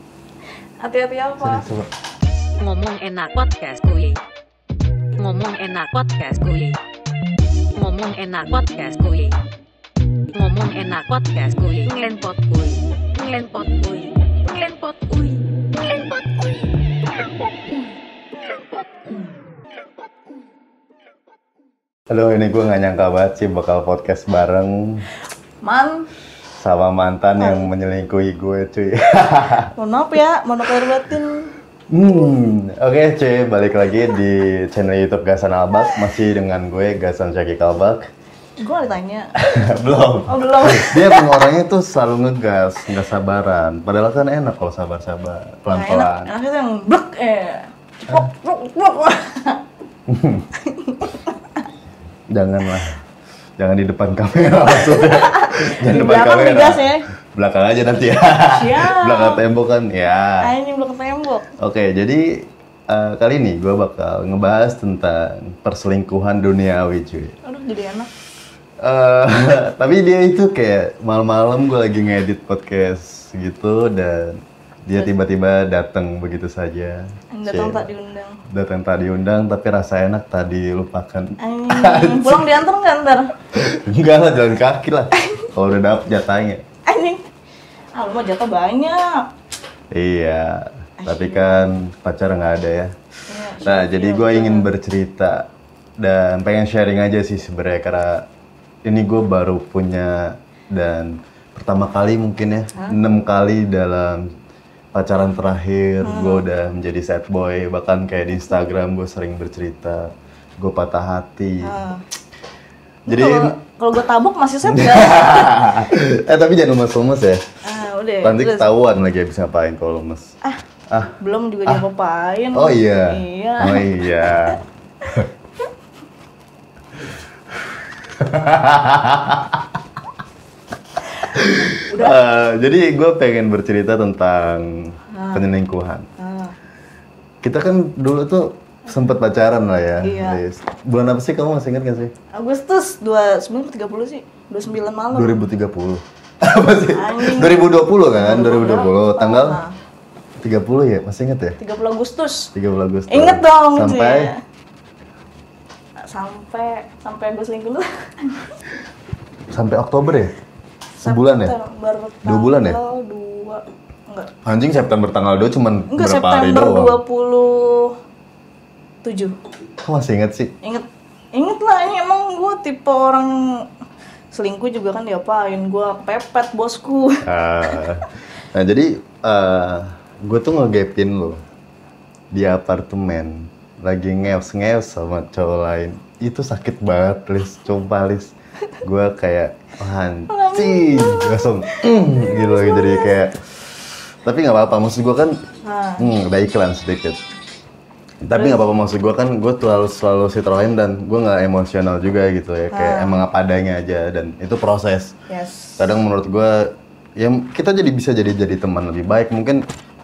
Hati-hati apa? Coba. Ngomong enak podcast kuy. Ngomong enak podcast kuy. Ngomong enak podcast kuy. Ngomong enak podcast kuy. Ngenpot kuy. Ngenpot kuy. Ngenpot. Ngenpot kuy. Aduh ini gue gak nyangka banget sih bakal podcast bareng Man, sama mantan yang menyelingkuhi gue cuy. mohon maaf ya, mohon maaf batin. hmm, oke cuy balik lagi di channel YouTube Gasan Albak masih dengan gue Gasan Syaki Kalbak. Gue gak ditanya. Belum. Oh belum. Dia emang orangnya tuh selalu ngegas, nggak sabaran. Padahal kan enak kalau sabar-sabar, Nah, enak, pelan-pelan. enaknya tuh yang blek eh. Blok, blok, blok. Janganlah. Jangan di depan kamera maksudnya. Jangan Di depan belakang kamera. digas ya. Belakang aja nanti ya. Siap. Belakang tembok kan ya. Anjing blok tembok. Oke, jadi eh, kali ini gue bakal ngebahas tentang perselingkuhan duniawi cuy. Aduh jadi enak. Eh, tapi dia itu kayak malam-malam gue lagi ngedit podcast gitu dan dia tiba-tiba datang begitu saja. Datang tak diundang. Datang tak diundang tapi rasa enak tak dilupakan. Anjing, pulang diantar nggak ntar? Enggak lah jalan kaki lah. Kalau udah dapet jatahnya. Anjing. Ah, lu mah jatah banyak. Iya. Tapi kan pacar nggak ada ya. Iya, Nah, jadi gue ingin bercerita dan pengen sharing aja sih sebenarnya karena ini gue baru punya dan pertama kali mungkin ya enam kali dalam pacaran terakhir gue udah menjadi sad boy bahkan kayak di Instagram gue sering bercerita gue patah hati. Ah. Jadi Kalau- gue tabok masih set nggak? eh tapi jangan lemes-lemes ya. ah udah. Nanti ketahuan lagi habis ngapain kalau lemes. Ah, Ah, belum juga diapa-apain. oh iya. Iya. Oh iya. Eh, jadi gue pengen bercerita tentang penyelingkuhan. Ah, Kita kan dulu tuh sempet pacaran lah ya. Iya. Liz. Bulan apa sih kamu masih ingat gak sih? Agustus 29 30 sih. 29 malam. 2030. apa sih? Anjing. 2020 kan? 2020. Tanggal Ah, 30 ya? Masih ingat ya? 30 Agustus. 30 Agustus. Ingat dong Sampai Cie. sampai sampai gue selingkuh dulu. sampai Oktober ya? Sebulan ya? September Dua bulan ya? Dua enggak. Anjing September tanggal 2 cuman Enggak berapa hari September doang. 27. Kok masih ingat sih? Ingat inget lah ini emang gue tipe orang selingkuh juga kan diapain gue pepet bosku Ah, nah jadi gue tuh ngegapin lo di apartemen lagi ngeus-ngeus sama cowok lain itu sakit banget Lis coba Lis gue kayak anjing langsung "Mm," gitu lagi. Jadi kayak tapi nggak apa-apa. Maksud gue kan nah hmm, udah iklan sedikit. Tapi nggak apa-apa. Maksud gue kan gue selalu selalu sitroin dan gue nggak emosional juga gitu ya. Kayak emang apa adanya aja dan itu proses. Yes. Kadang menurut gue ya kita jadi bisa jadi jadi teman lebih baik. Mungkin